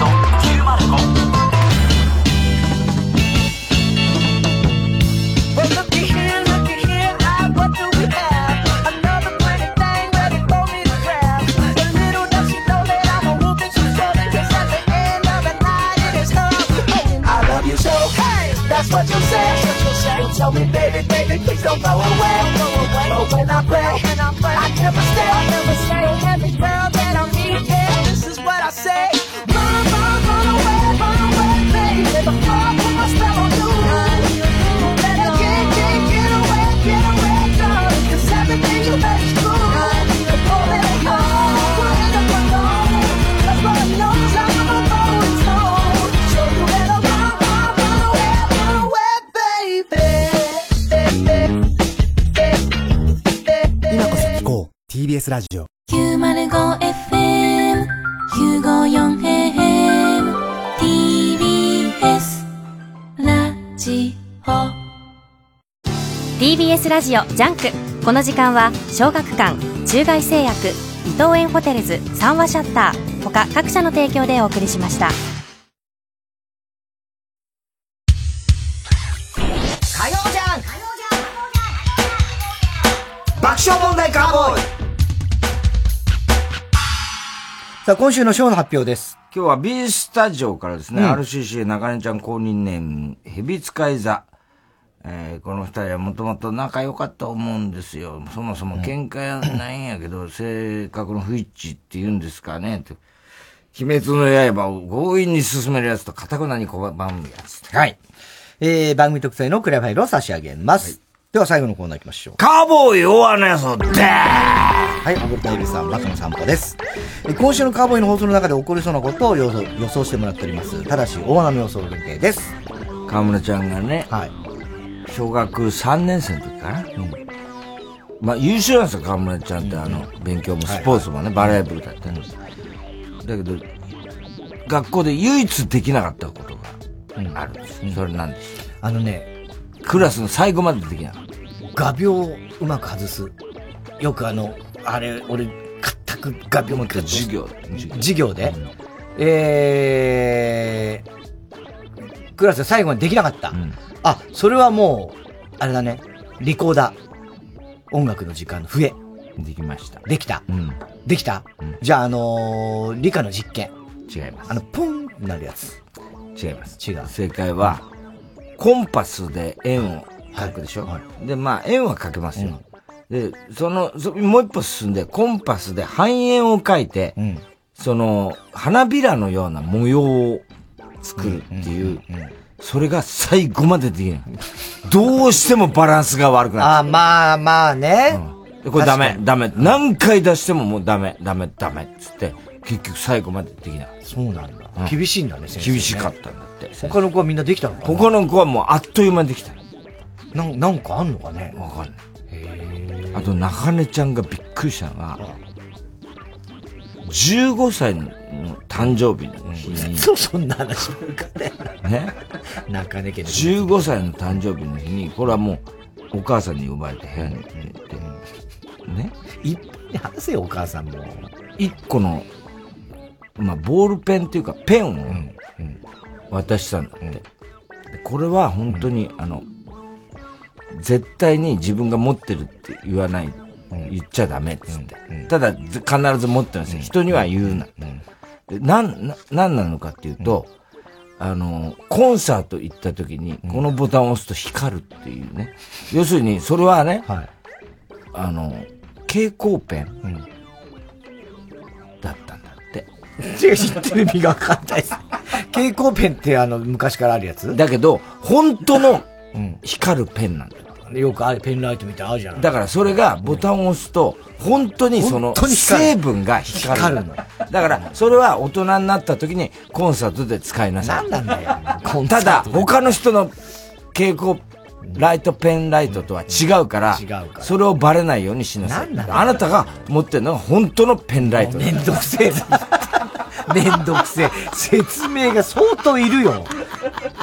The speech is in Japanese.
Well, looky here, looky here, ah, what do we have? Another pretty thing ready for me to grab. And little does she know that I'm a whooping success. 'Cause at the end of the night, it is her we own. I love you so, hey, that's what you say. Well, tell me, baby, baby, please don't go away. But when I pray, I never stay. Every girl that I meet, yeah, this is what I say. Run, run, run away, run away, baby. Before I put my spell on you, honey. Better get, get, get away, get away, darling. 'Cause every TBS ラジオ 905FM 954AM TBS ラジオ TBS ラジオジャンクこの時間は小学館中外製薬伊藤園ホテルズ三和シャッター他各社の提供でお送りしました火曜じゃん爆笑問題カーボーイさあ、今週のショーの発表です。今日は B スタジオからですね、うん RCC 中根ちゃん公認ネーム、ヘビ使い座。えーこの二人はもともと仲良かったと思うんですよ。そもそも喧嘩やないんやけど、 性格の不一致って言うんですかね、と。鬼滅の刃を強引に進めるやつと、かたくなに拒むやつ。はい。えー、番組特製のクレアファイルを差し上げます。では最後のコーナー行きましょう。カーボーイ大穴やぞではい、アブルタイビさん、ラクの散歩です。えー今週のカーボーイの放送の中で起こりそうなことを予想予想してもらっております。ただし、大穴の予想限定です。河村ちゃんがね、小学3年生の時かな、まあ優秀なんですよ河村ちゃんって、あの勉強もスポーツもね、バレー部だったんですだけど学校で唯一できなかったことがあるんです、それなんですあのねクラスの最後までできなかった画鋲をうまく外す。よくあの、あれ、俺、全く画鋲も授業。授業で、えー、クラスで最後までできなかった。あ、それはもう、あれだね、リコーダー。音楽の時間の笛。できました。できた。うんできた、じゃあ、あのー理科の実験。違いますあの、ポンなるやつ。違います違う正解はコンパスで円を描くでしょ、でまあ円は描けますよ、でそのそもう一歩進んでコンパスで半円を描いて、その花びらのような模様を作るっていう、それが最後までできないどうしてもバランスが悪くなるあ、まあまあね。でこれダ確メか、にダメ。何回出してももうダメ、ダメ、ダメっつって、結局最後までできない。そうなんだうん厳しいんだね、先生ね厳しかったんだって。他の子はみんなできたのかな他の子はもうあっという間にできた。なんなんかあんのかねわかんない。あと、中根ちゃんがびっくりしたのが、15歳の誕生日の日に、そう、そんな話ばっかで。ね。中根家の15歳の誕生日の日に、これはもう、お母さんに呼ばれて部屋に行って、ね。いっぱい話せよ、お母さんも。一個の、まあ、ボールペンっていうか、ペンを渡したんだって。でこれは本当に、あの、絶対に自分が持ってるって言わない、言っちゃダメっつって。ただ、ず必ず持ってますよ。人には言うな。でなん、な、なんなのかっていうと、あの、コンサート行った時に、このボタンを押すと光るっていうね。要するに、それはね、あの、蛍光ペン、だったんだって。違う、知ってる意味が分かんないです。蛍光ペンってあの、昔からあるやつだけど、本当の光るペンなんだよくあれ、ペンライトみたいなのあるじゃないだからそれがボタンを押すと、本当にその本当に光る成分が光る。光るのだから、それは大人になった時にコンサートで使いなさい。なんだよ。ただ、他の人の蛍光ライト、ペンライトとは違うから、それをバレないようにしなさい。あなたが持ってるのが本当のペンライト。めんどくせえ。めんどくせえ。説明が相当いるよ。